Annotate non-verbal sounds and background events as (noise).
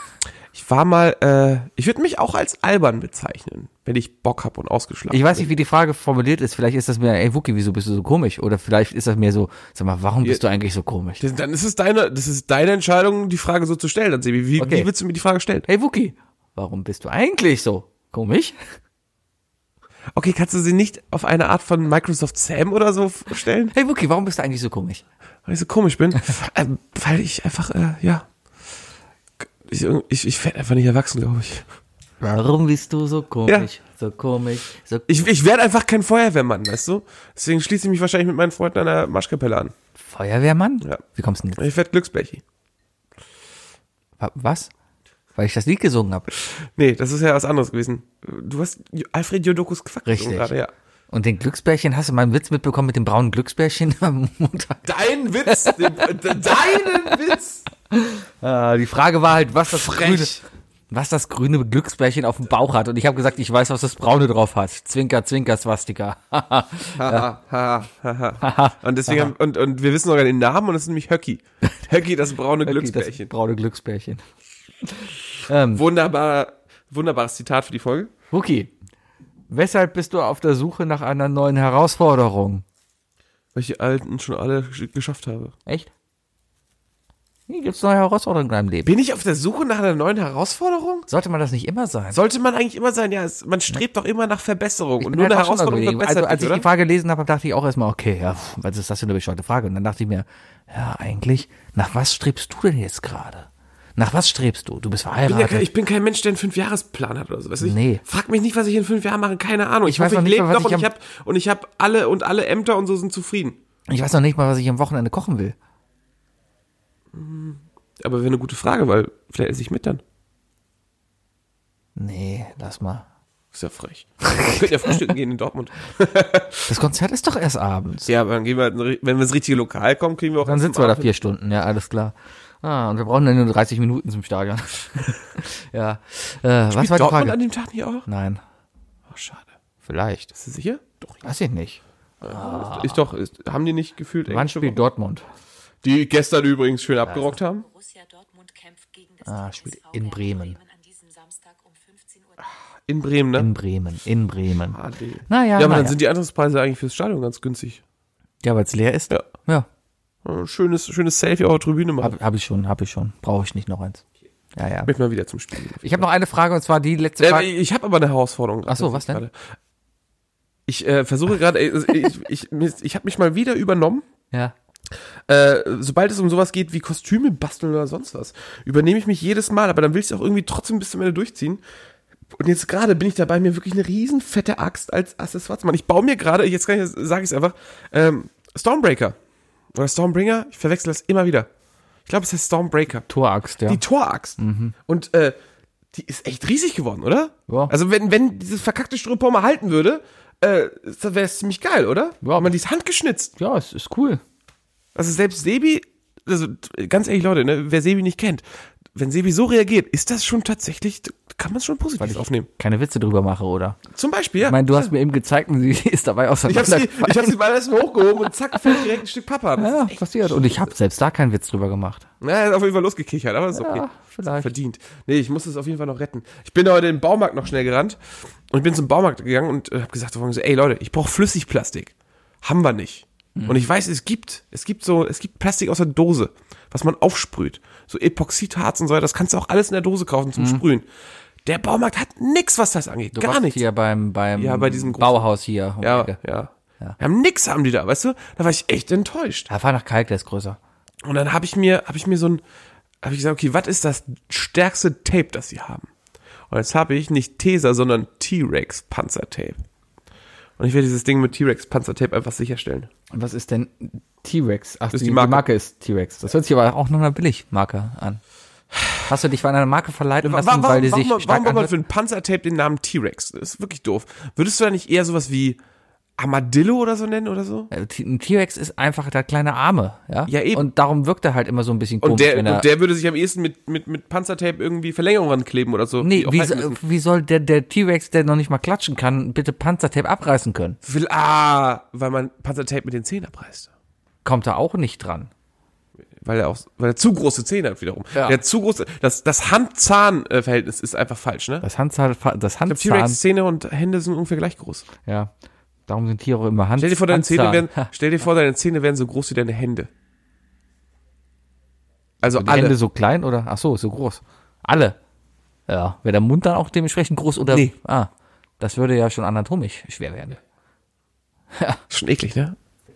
ich war mal, äh, ich würde mich auch als albern bezeichnen, wenn ich Bock habe und ausgeschlafen Ich weiß nicht, wie die Frage formuliert ist. Vielleicht ist das mehr, ey Wuki, wieso bist du so komisch? Oder vielleicht ist das mehr so, sag mal, warum bist du eigentlich so komisch? bin. Dann ist es deine, das ist deine Entscheidung, die Frage so zu stellen, dann Sebi. Wie, Okay. wie willst du mir die Frage stellen? Hey Wuki, warum bist du eigentlich so komisch? Okay, kannst du sie nicht auf eine Art von Microsoft Sam oder so f- stellen? Hey Wuki, warum bist du eigentlich so komisch? Weil ich so (laughs) komisch bin. ähm, weil ich einfach, äh, ja. Ich, ich, ich werde einfach nicht erwachsen, glaube ich. Warum bist du so komisch? So komisch, so Ich, ich werde einfach kein Feuerwehrmann, weißt du? Deswegen schließe ich mich wahrscheinlich mit meinen Freunden an der Marschkapelle an. Feuerwehrmann? Ja. Wie kommst du denn? Ich werde Glücksbärchen. Wa- Was? Weil ich das Lied gesungen habe. Nee, das ist ja was anderes gewesen. Du hast Jo- Alfred Jodokus Quack gesungen Richtig. gerade, ja. Und den Glücksbärchen, hast du meinen Witz mitbekommen mit dem braunen Glücksbärchen (laughs) am Montag? Dein Witz! den- (laughs) deinen Witz! Äh, die Frage war halt, was das Frech. grüne, was das grüne Glücksbärchen auf dem Bauch hat. Und ich habe gesagt, ich weiß, was das braune drauf hat. Zwinker, Zwinker, Swastika. (laughs) Haha, haha, haha. Und deswegen, haben- und, und wir wissen sogar den Namen und das ist (laughs) nämlich Höcki. Höcki, das braune Das Glücksbärchen. braune Glücksbärchen. Wunderbar, wunderbares Zitat für die Folge. Wookie, weshalb bist du auf der Suche nach einer neuen Herausforderung? Weil ich die alten schon alle gesch- geschafft habe. Echt? Hier gibt's neue Herausforderungen in deinem Leben. Bin ich auf der Suche nach einer neuen Herausforderung? Sollte man das nicht immer sein? Sollte man eigentlich immer sein, ja, es, man strebt doch immer nach Verbesserung. Und Bin nur eine halt auch schon mal so Herausforderung gegen- verbessert also, als dich, ich oder? die Frage gelesen habe, dachte ich auch erstmal, okay, ja, pff, was ist das für eine bescheuerte Frage? Und dann dachte ich mir, ja, eigentlich, nach was strebst du denn jetzt gerade? Nach was strebst du? Du bist Ich bin, ja, verheiratet. kein- ich bin kein Mensch, der einen Fünfjahresplan hat oder so. Weißt du? Nee. Ich frag mich nicht, was ich in fünf Jahren mache. Keine Ahnung. Ich, weiß hoffe, noch ich nicht lebe mal, was noch und ich ich am- habe und ich habe alle und alle Ämter und so sind zufrieden. ich weiß noch nicht mal, was ich am Wochenende kochen will. Aber wäre eine gute Frage, weil vielleicht esse ich mit dann. Nee, lass mal. Ist ja frech. Wir könnten ja frühstücken gehen in Dortmund. Das Konzert ist doch erst abends. Ja, aber dann gehen wir, halt in ri- wenn wir ins richtige Lokal kommen, kriegen wir auch. Dann erst sitzen am wir da Abend- vier Stunden, ja, alles klar. Ah, und wir brauchen dann nur 30 Minuten zum (laughs) Stadion. ja. Äh, was war die Dortmund an Frage? dem Tag nicht auch? Nein, Oh, schade. vielleicht. Bist du sicher? Doch. Weiß ich nicht. Ist doch, ist, haben die nicht Ah. gefühlt? Wann englische spielt Woche? Dortmund? Die gestern übrigens schön abgerockt haben. Borussia Dortmund kämpft gegen das Ah, TSV spielt in Werder Bremen. an diesem Samstag um 15 Uhr. In Bremen, ne? In Bremen, in Bremen. Ah, die- Naja, ja, aber naja. dann sind die Eintrittspreise eigentlich fürs Stadion ganz günstig. ja weil es leer ist. ne? Ja. ja. Äh, Schönes, schönes Selfie auf der Tribüne machen. Habe hab ich schon, habe ich schon. Brauche ich nicht noch eins. Ja, ja. Ich möchte mal wieder zum Spiel. gehen. Ich habe noch eine Frage und zwar die letzte Äh, Frage. ich habe aber eine Herausforderung. Ach so, was denn? Gerade. Ich äh, versuche gerade, äh, ich, ich, ich, ich habe mich mal wieder übernommen. ja. Äh, sobald es um sowas geht wie Kostüme basteln oder sonst was, übernehme ich mich jedes Mal, aber dann will ich es auch irgendwie trotzdem bis zum Ende durchziehen. Und jetzt gerade bin ich dabei, mir wirklich eine riesen fette Axt als Accessoire zu machen. Ich baue mir gerade, jetzt kann ich, sage ich es einfach, ähm, Stormbreaker. Oder Stormbringer, ich verwechsel das immer wieder. Ich glaube, es heißt Stormbreaker. Toraxt, ja. Die Toraxt. Und äh, die ist echt riesig geworden, oder? Mhm. Ja. Also wenn, wenn dieses verkackte Styropor mal halten würde, äh, wäre es ziemlich geil, oder? Ja. Man, die ist handgeschnitzt. ja, es ist cool. Also selbst Sebi, also t- ganz ehrlich Leute, ne, wer Sebi nicht kennt, wenn Sebi so reagiert, ist das schon tatsächlich, kann man es schon positiv aufnehmen. Keine Witze drüber mache, oder? Zum Beispiel, ja. Ich meine, du hast mir eben gezeigt und sie (laughs) ist dabei ich habe auseinander. sie, ich hab sie mal erstmal hochgehoben und zack, fällt direkt ein Stück Papa. Das ja, ist echt, passiert. Und ich habe selbst da keinen Witz drüber gemacht. na, er ist auf jeden Fall losgekichert, aber ist okay. vielleicht. Verdient. Nee, ich muss es auf jeden Fall noch retten. Ich bin heute im Baumarkt noch schnell gerannt und bin zum Baumarkt gegangen und äh, habe gesagt, so, ey Leute, ich brauche Flüssigplastik. Haben wir nicht. Und ich weiß, es gibt, es gibt so, es gibt Plastik aus der Dose, was man aufsprüht. So Epoxidharz und so weiter, das kannst du auch alles in der Dose kaufen zum Sprühen. Der Baumarkt hat nix, was das angeht. Gar warst nichts. Hier beim, beim Ja, bei diesem großen- Bauhaus hier. um die Ja, Ecke. ja. Ja, nix haben die da, weißt du? Da war ich echt enttäuscht. Da war nach Kalk, der ist größer. Und dann habe ich mir, habe ich mir so ein, habe ich gesagt, okay, was ist das stärkste Tape, das sie haben? Und jetzt habe ich nicht Tesa, sondern T-Rex Panzertape. Und ich werde dieses Ding mit T-Rex Panzertape einfach sicherstellen. Was ist denn T-Rex? Ach, Das ist die, die die, Marke. Marke. ist T-Rex. Das hört sich aber auch nach einer Billigmarke an. Hast du dich von einer Marke verleiten lassen, Warum, weil warum, die sich warum, warum stark braucht man für anhört? ein Panzertape den Namen T-Rex? Das ist wirklich doof. Würdest du da nicht eher sowas wie Armadillo oder so nennen oder so? Äh, T- Ein T-Rex ist einfach der kleine Arme, ja? Ja, eben. Und darum wirkt er halt immer so ein bisschen komisch, Und der, wenn er... und der würde sich am ehesten mit, mit, mit Panzertape irgendwie Verlängerung rankleben oder so. nee, die auch wie, halten so- müssen. wie soll der der T-Rex, der noch nicht mal klatschen kann, bitte Panzertape abreißen können? Will- Ah, weil man Panzertape mit den Zähnen abreißt. Kommt er auch nicht dran. Weil er auch, weil er zu große Zähne hat wiederum. Ja. Ja. Der hat zu große, das, das Hand-Zahn-Verhältnis ist einfach falsch, ne? Das Handzahl, das Ich glaube, Handzahn, T-Rex Zähne und Hände sind ungefähr gleich groß. ja. Darum sind Tiere immer Hand. Stell dir vor, deine Zähne Handzahn. werden, (laughs) stell dir vor, deine Zähne wären so groß wie deine Hände. Also Die alle. Hände so klein oder? Ach so, so groß. Alle. Ja, wäre der Mund dann auch dementsprechend groß oder? Nee. Ah, das würde ja schon anatomisch schwer werden. Ist schon eklig, ne?